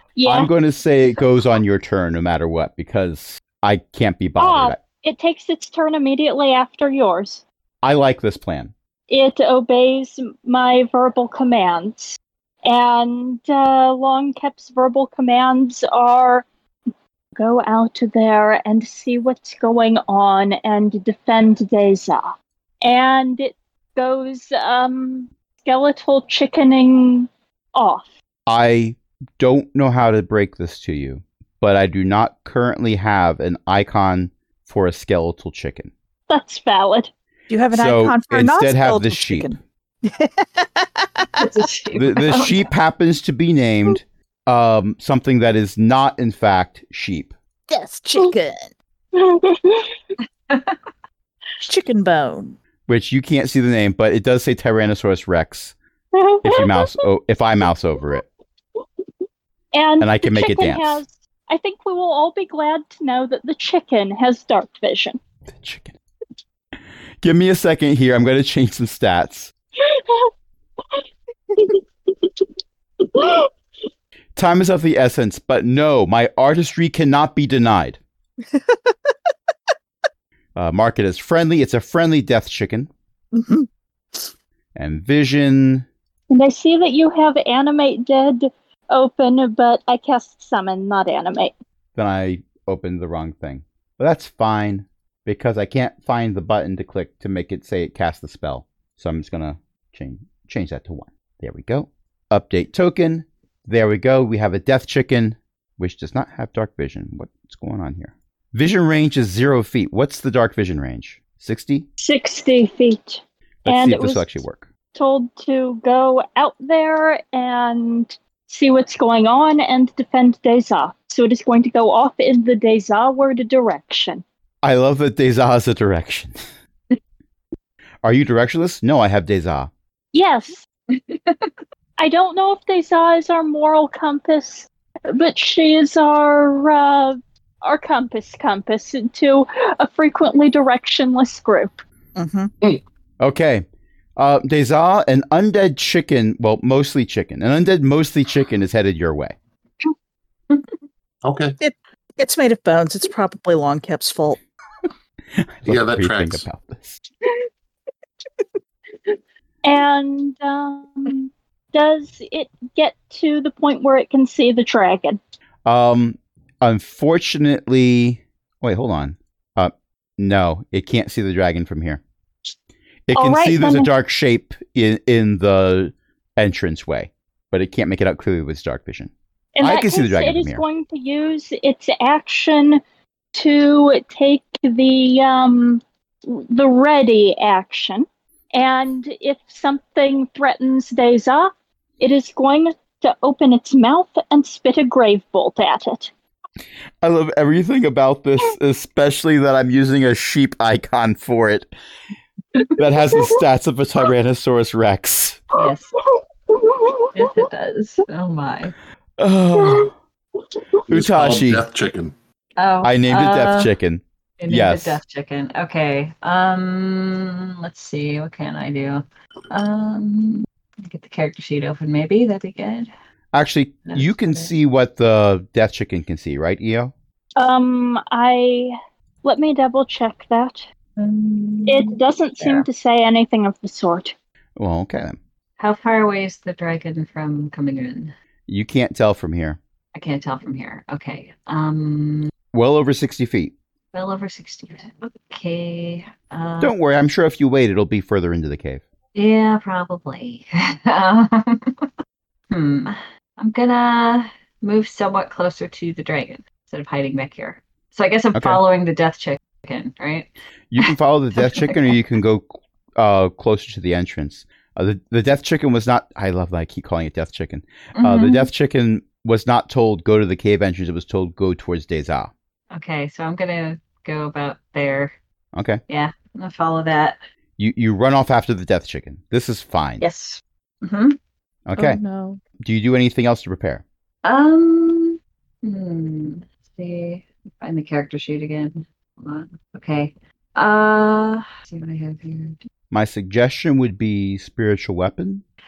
yeah. I'm going to say it goes on your turn no matter what because I can't be bothered. It takes its turn immediately after yours. I like this plan. It obeys my verbal commands. And uh, Long Kep's verbal commands are go out there and see what's going on and defend Deza. And it goes um, skeletal chickening off. I don't know how to break this to you, but I do not currently have an icon for a skeletal chicken. That's valid. Do you have an so icon for a instead, non-skeletal have this sheep. chicken? It's a sheep. The, the sheep happens to be named um, something that is not, in fact, sheep. That's chicken. Chicken bone. Which you can't see the name, but it does say Tyrannosaurus Rex if you mouse o- if I mouse over it. and, and I can the make it dance. chicken Has, I think we will all be glad to know that the chicken has dark vision. The chicken. Give me a second here. I'm going to change some stats. Time is of the essence, but no, my artistry cannot be denied. uh, mark it as friendly. It's a friendly death chicken. Mhm. And vision. and I see that you have animate dead open, but I cast summon, not animate. Then I opened the wrong thing. But that's fine because I can't find the button to click to make it say it cast the spell. So I'm just gonna change change that to one. There we go. Update token. There we go. We have a death chicken, which does not have dark vision. What's going on here? Vision range is zero feet. What's the dark vision range? Sixty. Sixty feet. Let's And see it if this was- will actually work. told to go out there and see what's going on and defend Deza. So it is going to go off in the Deza word direction. I love that Deza is a direction. Are you directionless? No, I have Deza. Yes. I don't know if Deza is our moral compass, but she is our uh, our compass compass into a frequently directionless group. Mm-hmm. Okay. Uh, Deza, an undead chicken, well, mostly chicken, an undead mostly chicken is headed your way. Okay. It's made of bones. It's probably Long Kep's fault. Yeah, Love that to Think tracks. about this. And um, does it get to the point where it can see the dragon? Um, unfortunately, wait, hold on. Uh, no, it can't see the dragon from here. It All can right, see there's then- a dark shape in in the entranceway, but it can't make it out clearly with its dark vision. In I that can see the case, dragon It from is here. going to use its action to take the um, the ready action, and if something threatens Deza, it is going to open its mouth and spit a grave bolt at it. I love everything about this, especially that I'm using a sheep icon for it that has the stats of a Tyrannosaurus Rex. Yes. Yes, it does. Oh my. Oh, It's called Utashi. Death chicken. Oh, I named it Death uh, Chicken. you named it Yes. Death Chicken. Okay. Um, let's see. What can I do? Um, get the character sheet open. Maybe that'd be good. Actually, No, you can okay. see what the Death Chicken can see, right, E Eo? Um, I let me double check that. Um, It doesn't seem Yeah. to say anything of the sort. Well, okay then. How far away is the dragon from coming in? You can't tell from here. I can't tell from here. Okay. Um, Well over 60 feet. well over sixty. Okay. Uh, Don't worry, I'm sure if you wait, it'll be further into the cave. Yeah, probably. Um, hmm. I'm gonna move somewhat closer to the dragon instead of hiding back here. So I guess I'm Okay. following the death chicken, right? You can follow the Death Chicken, or you can go uh, closer to the entrance. Uh, the, the Death Chicken was not. I love that I keep calling it Death Chicken. Uh, the Mhm. death chicken was not told go to the cave entrance. It was told go towards Deza. Okay, so I'm gonna go about there. Okay. I'm gonna follow that. You you run off after the death chicken. This is fine. Yes. hmm Okay. Oh, no. Do you do anything else to prepare? Um. Hmm. Let's see. Find the character sheet again. Hold on. Okay. Uh. let's See what I have here. My suggestion would be spiritual weapon.